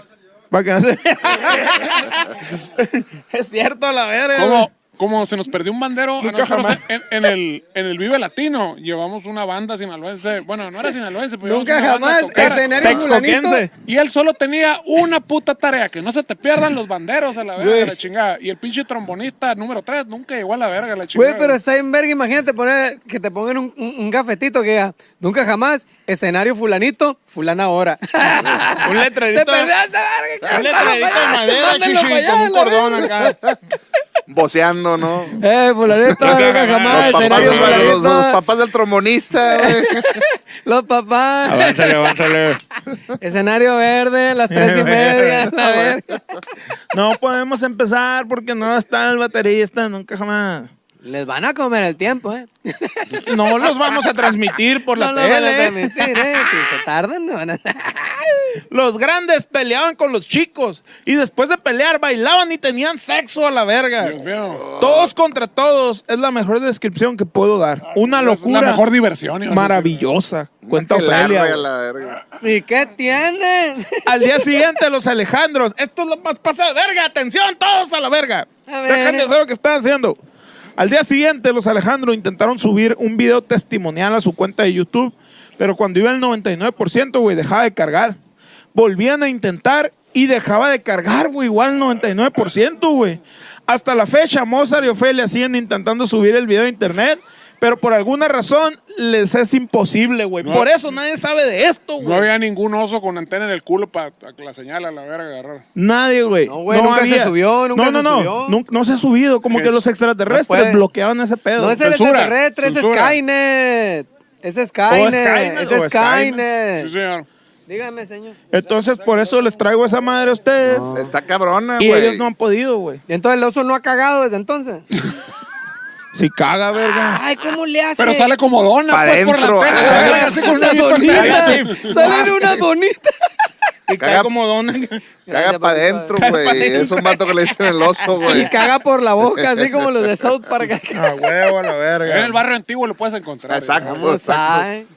Para que no se Es cierto, la verga. güey. Como, como se nos perdió un bandero a Nunca nosotros jamás. en, en el, en el Vive Latino, llevamos una banda sinaloense. Bueno, no era sinaloense, pero Nunca llevamos una banda a jamás. tocar. Escenario fulanito. Texcoquense. Y él solo tenía una puta tarea, que no se te pierdan los banderos a la verga, Güey. la chingada. Y el pinche trombonista número 3 nunca llegó a la verga, la chingada. Güey, pero está en verga. Imagínate poner, que te pongan un, un- un cafetito que diga, nunca jamás, escenario fulanito, fulana ahora. Un Se letrerito. perdió esta verga. Un letrerito de madera, Mándenlo chichi, pa' allá, con un la cordón verga. acá. Boceando, ¿no? Eh, fulanito, nunca Ah, jamás, Los papás, escenario los, los- los fulanito. papás del trombonista, güey. Los papás. Avánzale, avánzale. Escenario verde, las tres y media. la verga. No podemos empezar porque no está el baterista, nunca jamás. Les van a comer el tiempo, eh. No los vamos a transmitir por la No lo van a tele. transmitir, eh. Si se tardan, no van a... Los grandes peleaban con los chicos y después de pelear bailaban y tenían sexo a la verga. Dios mío. Todos contra todos es la mejor descripción que puedo dar. Una Es locura la mejor diversión. iba a decir. maravillosa. Cuenta Qué larga Ofelia. güey. la verga. ¿Y qué tienen? Al día siguiente los Alejandros. Esto es lo más pasado. Verga, atención todos a la verga. A ver. Dejen de hacer lo que están haciendo. Al día siguiente los Alejandros intentaron subir un video testimonial a su cuenta de YouTube, pero cuando iba el 99%, güey, dejaba de cargar. Volvían a intentar y dejaba de cargar, güey, igual 99%, güey. Hasta la fecha, Mozart y Ofelia siguen intentando subir el video a internet, pero por alguna razón les es imposible, güey. No. por eso nadie sabe de esto, güey. No había ningún oso con antena en el culo para la señal a la verga agarrar. Nadie, güey. No, güey, nunca se subió, nunca no, se no, no. subió. Nun- No, se ha subido. Como Sí, que es- los no extraterrestres puede. bloquearon ese pedo. No es el Censura, extraterrestre, es censura. Skynet. Es O Skynet. Skynet, Es Sí, o Skynet. Skynet. señor. Dígame, señor. Entonces, por eso les traigo esa madre a ustedes. Está cabrona, Y ellos güey. no han podido, güey. Y entonces el oso no ha cagado desde entonces. Si caga, verga. Ay, ¿cómo le hace? Pero sale como dona, Pa' pues, por la dentro. antena. Ah, la verga, Salen así con un unas hilito en medio. así. bonitas. Salen unas bonitas. Y caga Caga- como dona. Caga para adentro, güey. Es un vato que le dicen el oso, Y güey. caga por la boca, así como los de South Park. A huevo, a la En el verga. barrio antiguo lo puedes encontrar. Exacto. digamos. ¿Cómo sabe?